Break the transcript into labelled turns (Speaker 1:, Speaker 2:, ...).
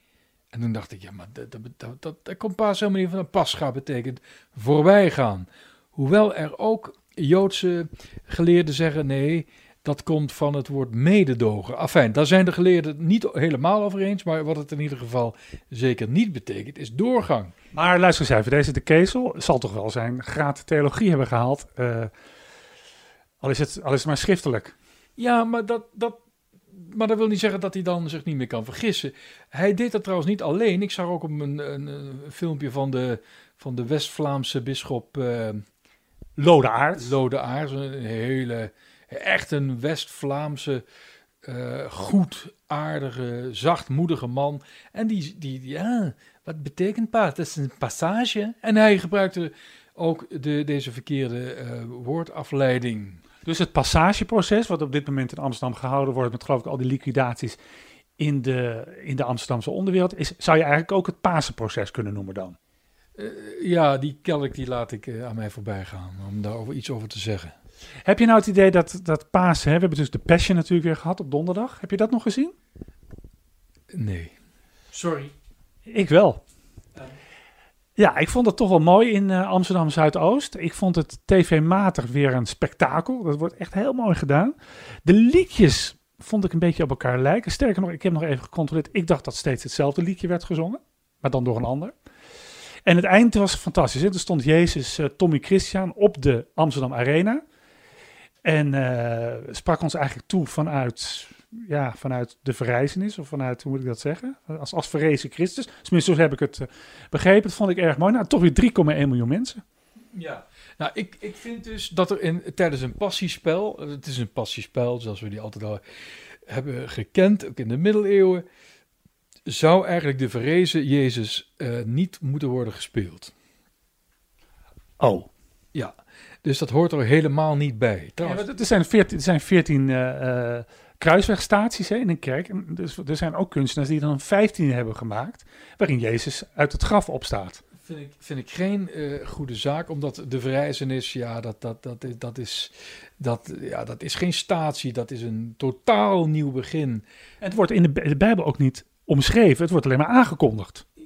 Speaker 1: En toen dacht ik, ja, maar dat, dat, dat, dat komt pas helemaal niet van. Pascha betekent voorbijgaan. Hoewel er ook Joodse geleerden zeggen nee, dat komt van het woord mededogen. Afijn, daar zijn de geleerden niet helemaal over eens, maar wat het in ieder geval zeker niet betekent, is doorgang.
Speaker 2: Maar luister eens even, deze de Kezel zal toch wel zijn graad theologie hebben gehaald, uh, al, is het, al is het maar schriftelijk.
Speaker 1: Ja, maar dat, dat, maar dat wil niet zeggen dat hij dan zich niet meer kan vergissen. Hij deed dat trouwens niet alleen. Ik zag ook op een, een, een filmpje van de, van de West-Vlaamse bisschop... Uh,
Speaker 2: Lode Aard.
Speaker 1: Lode een hele, echt een West-Vlaamse, uh, goedaardige, zachtmoedige man. En die, die, ja, wat betekent paard? Dat is een passage. En hij gebruikte ook de, deze verkeerde uh, woordafleiding.
Speaker 2: Dus het passageproces, wat op dit moment in Amsterdam gehouden wordt, met geloof ik al die liquidaties in de, in de Amsterdamse onderwereld, is, zou je eigenlijk ook het Pasenproces kunnen noemen dan?
Speaker 1: Uh, ja, die kelk die laat ik uh, aan mij voorbij gaan, om daar iets over te zeggen.
Speaker 2: Heb je nou het idee dat, dat Pasen, hè, we hebben dus de Passion natuurlijk weer gehad op donderdag. Heb je dat nog gezien?
Speaker 1: Nee. Sorry.
Speaker 2: Ik wel. Ja, ik vond het toch wel mooi in uh, Amsterdam Zuidoost. Ik vond het tv-matig weer een spektakel. Dat wordt echt heel mooi gedaan. De liedjes vond ik een beetje op elkaar lijken. Sterker nog, ik heb nog even gecontroleerd. Ik dacht dat steeds hetzelfde liedje werd gezongen, maar dan door een ander. En het eind was fantastisch. Hè? Er stond Jezus, uh, Tommy Christian op de Amsterdam Arena. En uh, sprak ons eigenlijk toe vanuit, ja, vanuit de verrijzenis, of vanuit, hoe moet ik dat zeggen? Als, als verrezen Christus. Tenminste, zo heb ik het uh, begrepen. Dat vond ik erg mooi. Nou, toch weer 3,1 miljoen mensen.
Speaker 1: Ja, nou, ik, ik vind dus dat er in, tijdens een passiespel, het is een passiespel zoals we die altijd al hebben gekend, ook in de middeleeuwen, zou eigenlijk de verrezen Jezus uh, niet moeten worden gespeeld.
Speaker 2: Oh.
Speaker 1: Ja, Dus dat hoort er helemaal niet bij.
Speaker 2: Ja, er zijn veertien, er zijn veertien uh, kruiswegstaties hè, in een kerk. En dus er zijn ook kunstenaars die er dan 15 hebben gemaakt, waarin Jezus uit het graf opstaat.
Speaker 1: Vind ik, vind ik geen uh, goede zaak, omdat de verrijzenis, ja, dat, dat, dat, dat, is, dat, ja, dat is geen statie, dat is een totaal nieuw begin. En
Speaker 2: het wordt in de, de Bijbel ook niet omschreven, het wordt alleen maar aangekondigd.